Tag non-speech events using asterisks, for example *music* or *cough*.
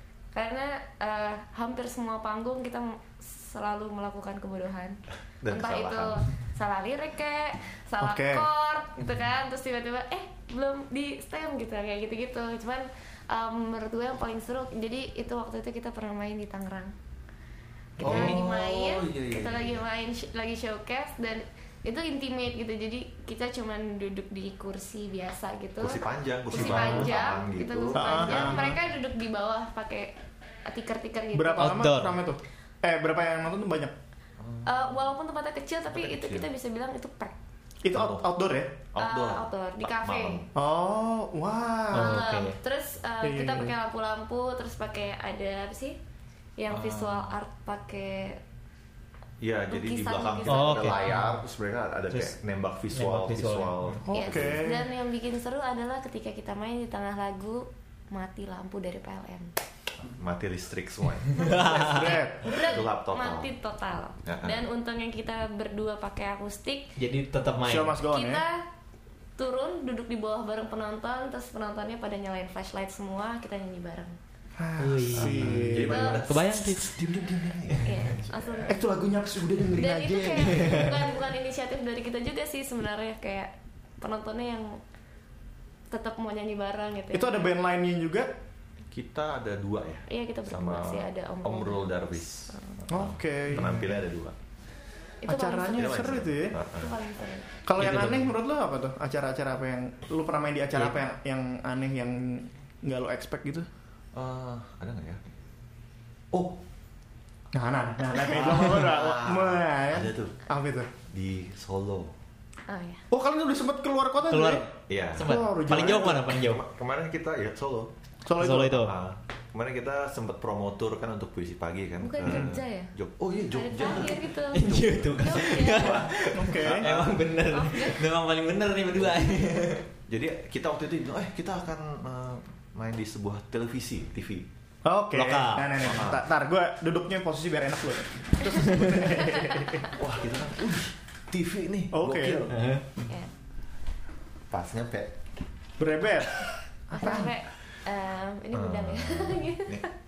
Karena eh, hampir semua panggung kita m- selalu melakukan kebodohan. *laughs* Dan Entah itu kesalahan. salah lirik kayak salah Oke. chord gitu kan, terus tiba-tiba eh belum di stem gitu kayak gitu-gitu. Cuman em, menurut gue yang paling seru jadi itu waktu itu kita pernah main di Tangerang. Kita Oh, lagi main, iya, iya, kita iya. lagi main sh- lagi showcase dan itu intimate gitu jadi kita cuman duduk di kursi biasa gitu Kursi panjang, kursi kursi bawah, panjang tangan kita gitu. kursi Ah, panjang ah, ah. mereka duduk di bawah pakai tiker-tiker gitu Berapa Outdoor. lama ramai tuh? Eh, berapa yang nonton tuh banyak? Eh, walaupun tempatnya kecil tapi Tempatnya itu kecil. kita bisa bilang itu pack Itu out- outdoor ya? outdoor Ah, outdoor, di Ma- cafe. malam. Oh, wow. Oh. malam oke. terus eh, Iya, iya, kita iya. pakai lampu-lampu terus pakai ada apa sih yang Ah. visual art pakai Iya, jadi di Lukisan, belakang lukisan. ada Oh, oke. layar, terus mereka ada Terus kayak nembak visual, nembak visual. visual. ya, Oke. dan yang bikin seru adalah ketika kita main di tengah lagu mati lampu dari PLN mati listrik *laughs* semua. Jebret. Udah, Gelap total. mati total Ya. dan untungnya kita berdua pakai akustik Jadi tetap *laughs* main. Show must go on kita ya. turun duduk di bawah bareng penonton terus penontonnya pada nyalain flashlight semua kita nyanyi *laughs* bareng Ah, Asik. Jadi Terus- Kebayang sih. diem diem diem diem. Iya, langsung Eh itu lagunya apa sih? Udah dengerin dan aja. itu *laughs* kayak bukan bukan inisiatif dari kita juga sih sebenarnya kayak penontonnya yang tetap mau nyanyi bareng gitu ya. Itu ada band lainnya juga. Kita ada dua ya. Iya, kita berdua sama sih, ada Om Om Rul. Rul Darwis. Oke. Penampilannya ada dua. itu paling acaranya seru. seru itu ya. itu paling seru Kalau yang Gitu aneh dong. menurut lo apa tuh? Acara-acara apa yang lu pernah main di acara apa yang, yang aneh yang nggak lo expect gitu? Eh, ada nggak ya? Oh, Nah, nah, nah, nah, kayak belum udah, Wah, ya. Ada tuh. Apa itu? di Solo. oh ya Oh, kalian udah sempet keluar kota Keluar. tuh ya? Iya. Sempat. Keluar, Paling jauh. jauh mana? *laughs* Paling jauh. Kema- Kemarin kita ya Solo. Soal itu. Solo itu. Ah, kemarin kita sempat promotor kan untuk puisi pagi kan. Bukan ke- Jogja ya? Jog- oh iya dari Jogja. terakhir *laughs* gitu Gitu kan. Jogja. Oke. Emang bener. Oh, iya. Memang paling bener nih *laughs* berdua. Jadi kita waktu itu bilang, eh kita akan eh, main di sebuah televisi TV. Oke. Lokal. Nah, nah, nah. Tar, tar gue duduknya posisi biar enak lu. Wah kita kan, "Wih, TV nih. Oke. gokil." Heeh. Ya. Pas nyampe, Berebet. Pas nyampe, em, ini Ah. gudang ya *laughs* nih,